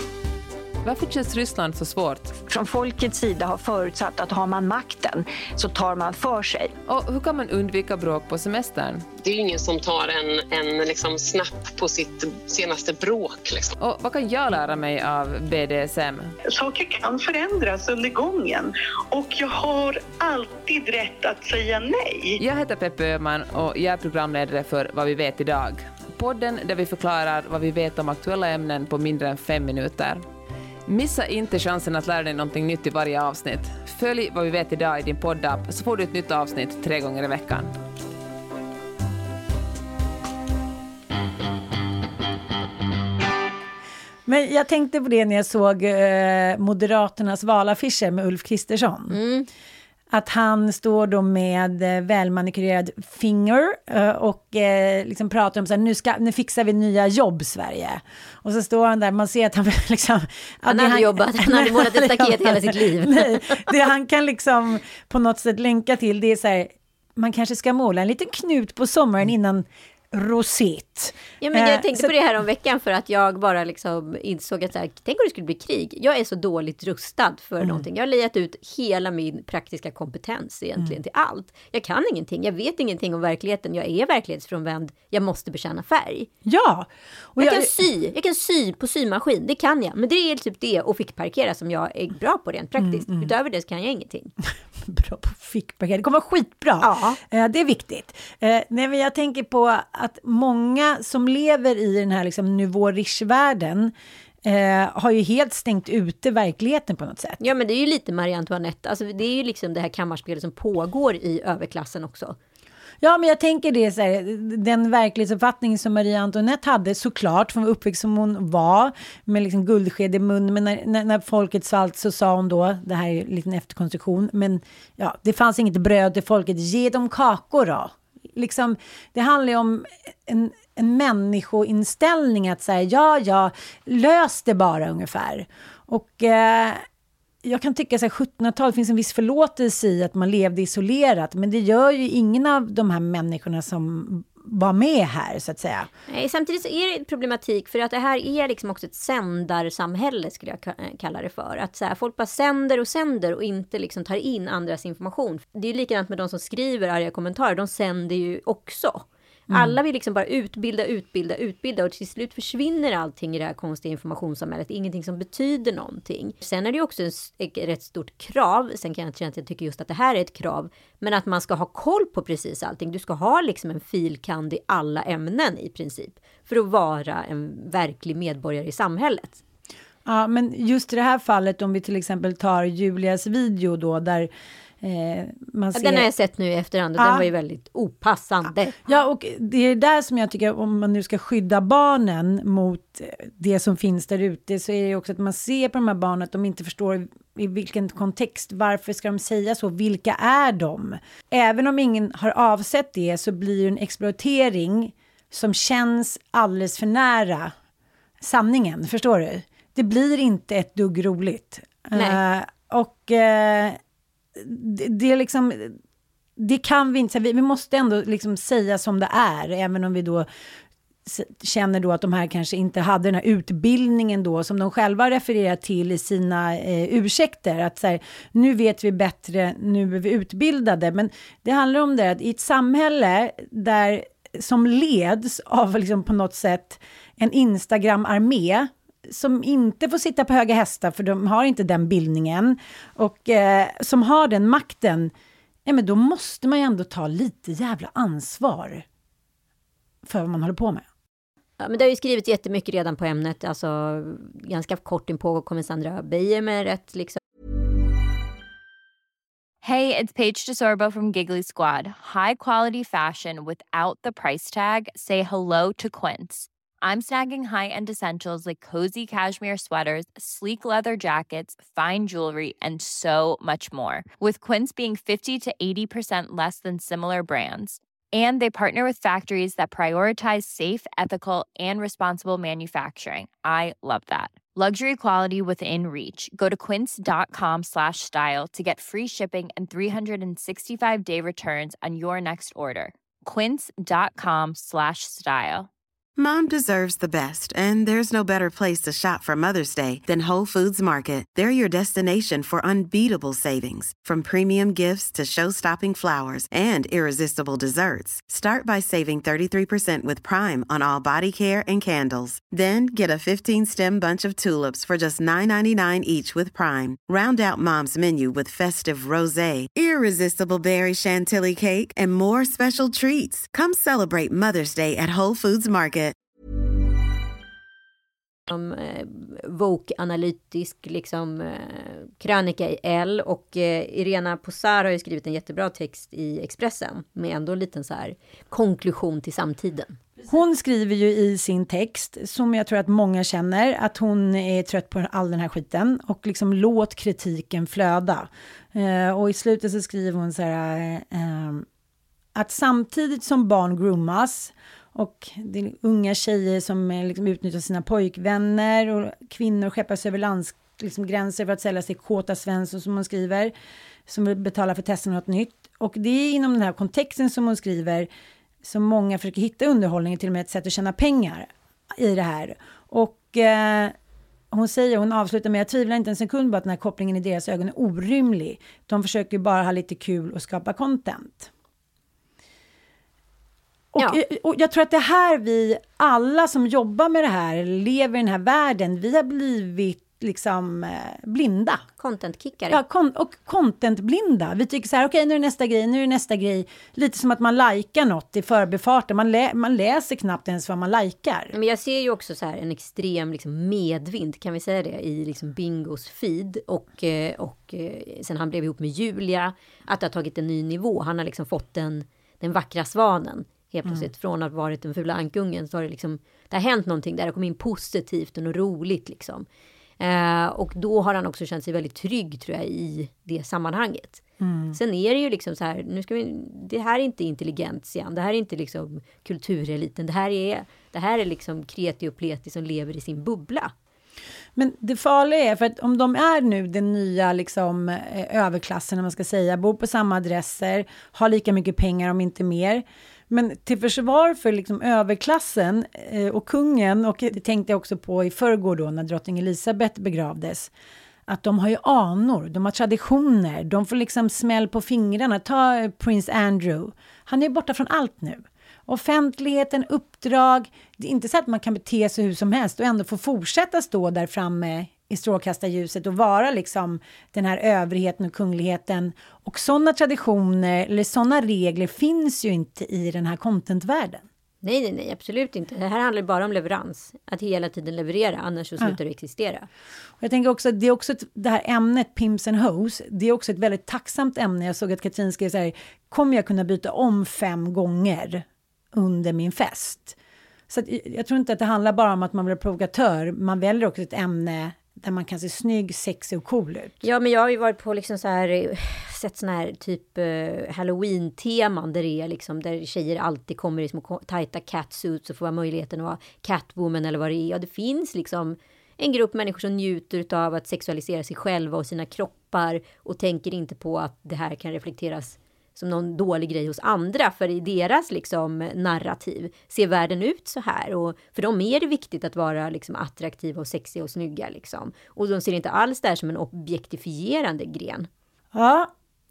Varför känns Ryssland så svårt? Från folkets sida har förutsatt att har man makten så tar man för sig. Och hur kan man undvika bråk på semestern? Det är ingen som tar en, en liksom snapp på sitt senaste bråk. Liksom. Och vad kan jag lära mig av BDSM? Saker kan förändras under gången och jag har alltid rätt att säga nej. Jag heter Peppe Öhman och jag är programledare för Vad vi vet idag. Podden där vi förklarar vad vi vet om aktuella ämnen på mindre än fem minuter. Missa inte chansen att lära dig någonting nytt i varje avsnitt. Följ Vad vi vet idag i din poddapp så får du ett nytt avsnitt tre gånger i veckan. Men jag tänkte på det när jag såg eh, Moderaternas valaffischer med Ulf Kristersson. Att han står då med eh, välmanikurerad finger eh, och eh, liksom pratar om så här, nu, ska, nu fixar vi nya jobb Sverige. Och så står han där, man ser att han liksom... Han hade jobbat, han hade målat ett staket hela sitt liv. Nej, det han kan liksom på något sätt länka till, det är så här, man kanske ska måla en liten knut på sommaren innan rosett. Ja, men Eh, jag tänkte så- på det här om veckan för att jag bara liksom insåg att så här, tänk om det skulle bli krig. Jag är så dåligt rustad för Mm. någonting. Jag har lejat ut hela min praktiska kompetens egentligen Mm. till allt. Jag kan ingenting, jag vet ingenting om verkligheten. Jag är verklighetsfrånvänd, jag måste bekänna färg. Ja! Och jag, jag- kan sy, jag kan sy på symaskin, det kan jag. Men det är typ det och fick parkera som jag är bra på rent praktiskt. Mm, mm. Utöver det så kan jag ingenting. bra på fickpaket. Det kommer vara skitbra. Eh, det är viktigt. Eh, nej, men jag tänker på att många som lever i den här liksom, nouveau riche-världen eh, har ju helt stängt ute verkligheten på något sätt. Ja men det är ju lite Marie Antoinette, alltså det är ju liksom det här kammarspelet som pågår i överklassen också. Ja, men jag tänker det så här, den verklighetsuppfattning som Maria Antoinette hade såklart från uppväxt som hon var med liksom guldsked i mun. Men när, när, när folket svalt så sa hon då, det här är en liten efterkonstruktion, men ja, det fanns inget bröd till folket, ge dem kakor då. Liksom, det handlar ju om en, en människoinställning att säga ja, ja, lös det bara ungefär. Och eh, jag kan tycka att 1700-talet finns en viss förlåtelse i att man levde isolerat, men det gör ju ingen av de här människorna som vara med här, så att säga. Nej, samtidigt så är det en problematik för att det här är liksom också ett sändarsamhälle skulle jag kalla det för. Att så här, folk bara sänder och sänder och inte liksom tar in andras information. Det är ju likadant med de som skriver arga kommentarer, de sänder ju också. Mm. Alla vill liksom bara utbilda, utbilda, utbilda och till slut försvinner allting i det här konstiga informationssamhället. Ingenting som betyder någonting. Sen är det ju också ett rätt stort krav. Sen kan jag inte känna att jag tycker just att det här är ett krav. Men att man ska ha koll på precis allting. Du ska ha liksom en filkand i alla ämnen i princip. För att vara en verklig medborgare i samhället. Ja, men just i det här fallet, om vi till exempel tar Julias video då, där man Ja, ser... Den har jag sett nu i efterhand och Ja. den var ju väldigt opassande. Ja, och det är där som jag tycker, om man nu ska skydda barnen mot eh, det som finns där ute, så är det också att man ser på de här barnen att de inte förstår i vilken kontext, varför ska de säga så, vilka är de? Även om ingen har avsett det så blir det en exploatering som känns alldeles för nära sanningen, förstår du? Det blir inte ett dugg roligt. Nej. Eh, och eh, det, det är liksom det kan vi inte, vi, vi måste ändå liksom säga som det är, även om vi då känner då att de här kanske inte hade den här utbildningen då som de själva refererar till i sina eh, ursäkter. Att så här, nu vet vi bättre, nu är vi utbildade. Men det handlar om det att i ett samhälle där som leds av liksom på något sätt en Instagram-armé som inte får sitta på höga hästar för de har inte den bildningen och eh, som har den makten ja, men då måste man ju ändå ta lite jävla ansvar för vad man håller på med. Ja, men det har ju skrivits jättemycket redan på ämnet. Alltså, ganska kort inpå kommer Sandra Beijer med rätt liksom, Hey, it's Paige DeSorbo from Giggly Squad. High quality fashion without the price tag. Say hello to Quince. I'm snagging high-end essentials like cozy cashmere sweaters, sleek leather jackets, fine jewelry, and so much more. With Quince being 50 to 80% less than similar brands. And they partner with factories that prioritize safe, ethical, and responsible manufacturing. I love that. Luxury quality within reach. Go to quince.com slash style to get free shipping and 365 day returns on your next order. Quince.com slash style. Mom deserves the best, and there's no better place to shop for Mother's Day than Whole Foods Market. They're your destination for unbeatable savings, from premium gifts to show-stopping flowers and irresistible desserts. Start by saving 33% with Prime on all body care and candles. Then get a 15-stem bunch of tulips for just $9.99 each with Prime. Round out Mom's menu with festive rosé, irresistible berry chantilly cake, and more special treats. Come celebrate Mother's Day at Whole Foods Market. Som eh, Vogue-analytisk liksom, eh, krönika i L och eh, Irena Posar har ju skrivit en jättebra text i Expressen med ändå en liten så här konklusion till samtiden. Hon skriver ju i sin text, som jag tror att många känner, att hon är trött på all den här skiten och liksom låt kritiken flöda. Eh, och i slutet så skriver hon så här eh, att samtidigt som barn groomas och det är unga tjejer som liksom utnyttjar sina pojkvänner och kvinnor skeppas över landsgränser liksom för att sälja sig kåta Svensson som hon skriver, som vill betala för testen något nytt. Och det är inom den här kontexten som hon skriver som många försöker hitta underhållning, till och med ett sätt att tjäna pengar i det här. Och eh, hon säger, hon avslutar med, jag tvivlar inte en sekund på att den här kopplingen i deras ögon är orimlig. De försöker bara ha lite kul och skapa content. Och, Ja. och jag tror att det här vi, alla som jobbar med det här, lever i den här världen, vi har blivit liksom eh, blinda. Content-kickare. Ja, kon- och content-blinda. Vi tycker så här, okej nu är nästa grej, nu är nästa grej. Lite som att man likar något i förbifarten. Man, lä- man läser knappt ens vad man likar. Men jag ser ju också så här en extrem liksom medvind, kan vi säga det, i liksom Bingos feed. Och, eh, och eh, sen han blev ihop med Julia, att det har tagit en ny nivå. Han har liksom fått den, den vackra svanen. Helt Mm. plötsligt, från att ha varit den fula ankungen, så har det liksom, det har hänt någonting där, det kom in positivt och något roligt liksom. Eh, och då har han också känt sig väldigt trygg, tror jag, i det sammanhanget. Mm. Sen är det ju liksom så här, nu ska vi, det här är inte intelligentian, det här är inte liksom kultureliten, det här är, det här är liksom kreti och pleti som lever i sin bubbla. Men det farliga är, för att om de är nu den nya liksom, eh, överklassen, om man ska säga, bor på samma adresser, har lika mycket pengar om inte mer. Men till försvar för liksom överklassen eh, och kungen, och det tänkte jag också på i förrgår då när drottning Elisabeth begravdes, att de har ju anor, de har traditioner, de får liksom smäll på fingrarna. Ta eh, prins Andrew, han är borta från allt nu. Offentligheten, uppdrag, det är inte så att man kan bete sig hur som helst och ändå få fortsätta stå där framme i strålkastarljuset och vara liksom den här överheten och kungligheten. Och sådana traditioner eller sådana regler finns ju inte i den här contentvärlden. Nej, nej, nej, absolut inte. Det här handlar bara om leverans. Att hela tiden leverera, annars så Ja. slutar det existera. Och jag tänker också det är också ett, det här ämnet Pimps and Hoes, det är också ett väldigt tacksamt ämne. Jag såg att Katrin skrev så här, kommer jag kunna byta om fem gånger under min fest? Så jag tror inte att det handlar bara om att man blir provokatör, man väljer också ett ämne där man kan se snygg, sexig och cool ut. Ja, men jag har ju varit på liksom så här, eh, sett såna här typ uh, halloween-teman där det är liksom, där tjejer alltid kommer i små tajta catsuits och får möjligheten att vara catwoman eller vad det är. Ja, det finns liksom en grupp människor som njuter av att sexualisera sig själva och sina kroppar och tänker inte på att det här kan reflekteras som någon dålig grej hos andra, för i deras liksom narrativ ser världen ut så här. Och för dem är det viktigt att vara liksom attraktiva och sexiga och snygga. Liksom. Och de ser inte alls det här som en objektifierande gren. Ja,